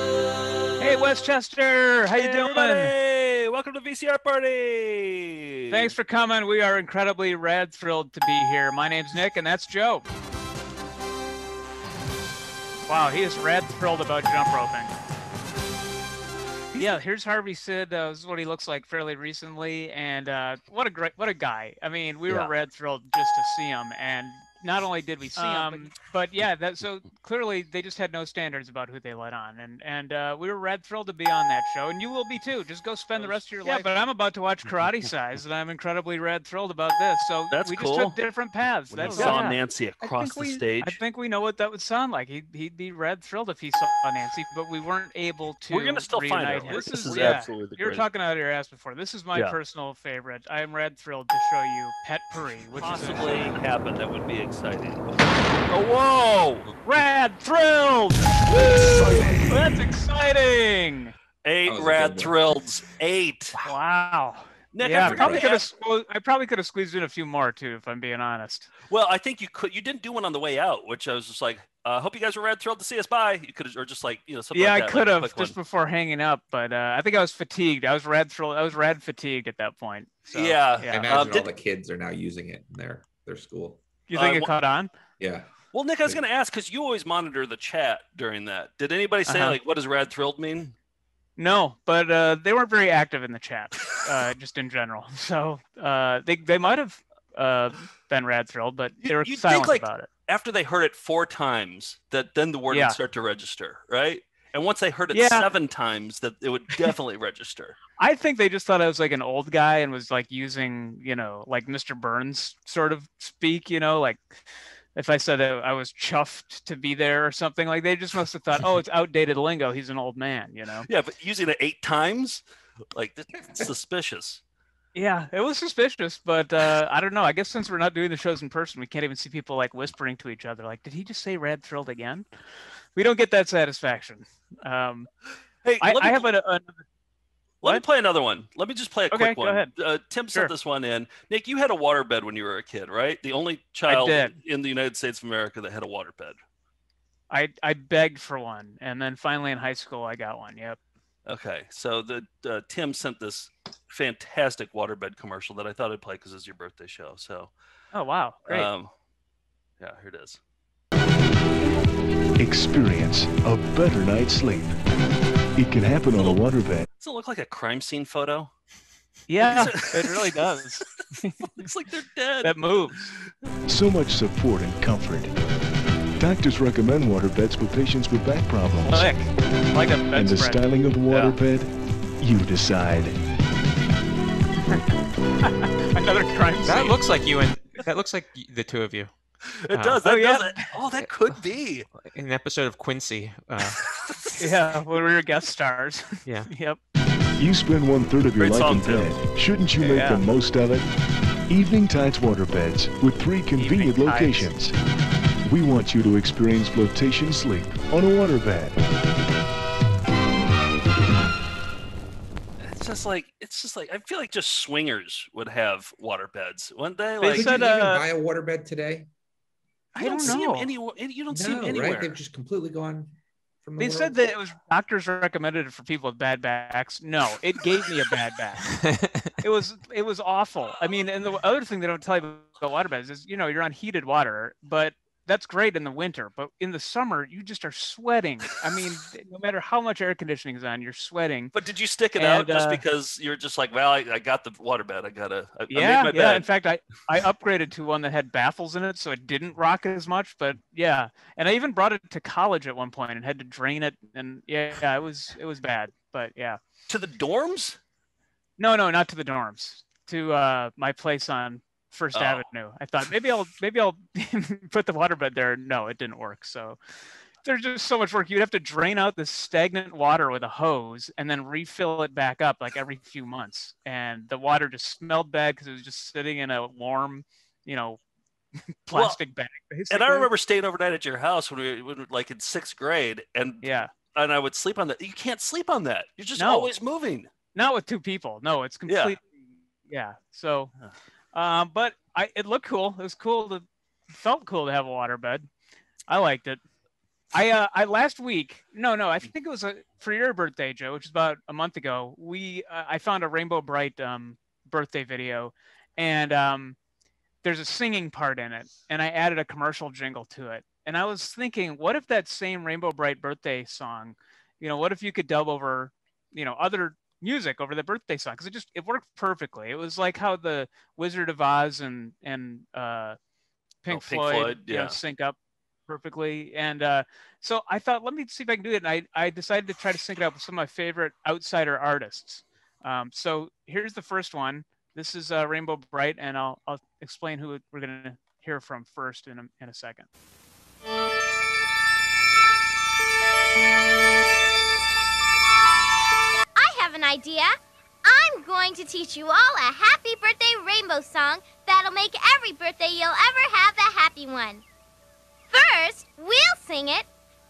hey, Westchester, how you Hey, doing? everybody! Welcome to VCR party. Thanks for coming. We are incredibly rad thrilled to be here. My name's Nick, and that's Joe. Wow, he is rad thrilled about jump roping. Yeah, here's Harvey Sid. Uh, this is what he looks like fairly recently, and uh, what a great, what a guy. I mean, we Yeah. were red thrilled just to see him, and not only did we see him, but, but yeah, that so clearly they just had no standards about who they let on, and and uh, we were rad thrilled to be on that show, and you will be too. Just go spend the rest of your life. Yeah, but I'm about to watch Karate Size, and I'm incredibly rad thrilled about this. So That's we cool. just took different paths. When That's saw yeah. Nancy across the we- stage. I think we know what that would sound like. He'd, he'd be red thrilled if he saw Nancy, but we weren't able to. We're gonna still find reunite her. him. This This, is is, yeah, absolutely the You were talking out of your ass before. This is my Yeah. personal favorite. I am red thrilled to show you Pet Puri, which Possibly is a, happen. That would be exciting. Oh, whoa! rad thrilled. Woo! That's exciting. Eight That rad thrills. Eight. Wow. Nick, I yeah, I probably could have. I probably could have squeezed in a few more too, if I'm being honest. Well, I think you could. You didn't do one on the way out, which I was just like, uh, "Hope you guys were rad thrilled to see us." Bye. You could, have or just like you know, something yeah, like I that, could like have just one. before hanging up, but uh, I think I was fatigued. I was rad thrilled. I was rad fatigued at that point. So, Yeah. I imagine Um, all did- the kids are now using it in their their school. You think Uh, it wh- caught on? Yeah. Well, Nick, I was going to ask because you always monitor the chat during that. Did anybody say Uh-huh. like, "What does rad thrilled mean"? No, but uh, they weren't very active in the chat, uh, just in general. So uh, they they might have uh, been rad thrilled, but they were You'd silent think like about it. after they heard it four times, that then the word Yeah. would start to register, right? And once they heard it Yeah. seven times, that it would definitely register. I think they just thought I was like an old guy and was like using, you know, like Mr. Burns sort of speak, you know, like if I said that I was chuffed to be there or something, like they just must have thought, oh, it's outdated lingo. He's an old man, you know? Yeah, but using it eight times, like that's suspicious. Yeah, it was suspicious, but uh, I don't know. I guess since we're not doing the shows in person, we can't even see people like whispering to each other, like, "Did he just say rad thrilled again?" We don't get that satisfaction. Um, Hey, I, I have pl- a, a Let me play another one. Let me just play a Okay, quick go one. ahead. Uh, Tim Sure. sent this one in. Nick, you had a waterbed when you were a kid, right? The only child in the United States of America that had a waterbed. I I begged for one, and then finally in high school I got one. Yep. Okay, so the uh, Tim sent this fantastic waterbed commercial that I thought I'd play because it's your birthday show. So, Oh wow, great. um, yeah, here it is. Experience a better night's sleep. It can happen on a waterbed. Does it look like a crime scene photo? yeah, it really does. Looks like they're dead. that moves. So much support and comfort. Doctors recommend waterbeds for patients with back problems. Oh, Click, like a bed and the bedspread. styling of the waterbed, you decide. Another crime scene. That looks like you and that looks like the two of you. It Uh, does. oh, That yeah. does. Oh, that could be. An episode of Quincy. Uh, yeah, when we were guest stars. Yeah. yep. You spend one third of your Great life in song, too. bed. Shouldn't you make Yeah. the most of it? Evening Tides Waterbeds with three convenient Evening Tides. locations. We want you to experience flotation sleep on a waterbed. It's just like it's just like I feel like just swingers would have water beds, wouldn't they? They Like Could said, you even uh, buy a waterbed today? You I don't don't see know. them any. You don't see No, them anywhere. right? They've just completely gone from the They world. said that it was doctors recommended it for people with bad backs. No, it gave me a bad back. it was it was awful. I mean, and the other thing they don't tell you about water beds is you know you're on heated water, but that's great in the winter. But in the summer, you just are sweating. I mean, no matter how much air conditioning is on, you're sweating. But did you stick it out just uh, because you're just like, well, I, I got the water bed. I gotta. I, I Yeah, my yeah. bed. In fact, I I upgraded to one that had baffles in it, so it didn't rock as much. But yeah, and I even brought it to college at one point and had to drain it, and yeah, yeah it was it was bad. But yeah, to the dorms. no, no, not to the dorms, to uh, my place on First Oh. Avenue. I thought maybe I'll maybe I'll put the waterbed there. No, it didn't work. So there's just so much work. You'd have to drain out the stagnant water with a hose and then refill it back up like every few months. And the water just smelled bad because it was just sitting in a warm, you know, plastic bag. And I remember staying overnight at your house when we when, we- like in sixth grade, and Yeah. and I would sleep on that. You can't sleep on that. You're just No. always moving. Not with two people. No, it's Yeah. completely. Yeah. So, um, but I it looked cool. It was cool to felt cool to have a waterbed. I liked it. I uh I last week no no I think it was a, for your birthday Joe which is about a month ago we uh, I found a Rainbow Brite um birthday video and um there's a singing part in it and I added a commercial jingle to it and I was thinking what if that same Rainbow Brite birthday song you know what if you could dub over you know other music over the birthday song because it just it worked perfectly it was like how the Wizard of Oz and and uh Pink, Oh, Pink Floyd, Floyd, you know, yeah. sync up perfectly. And uh, so I thought, let me see if I can do it. And I, I decided to try to sync it up with some of my favorite outsider artists. Um, so here's the first one. This is uh, Rainbow Brite, and I'll, I'll explain who we're going to hear from first in a, in a second. Idea. I'm going to teach you all a happy birthday rainbow song that'll make every birthday you'll ever have a happy one. First, we'll sing it.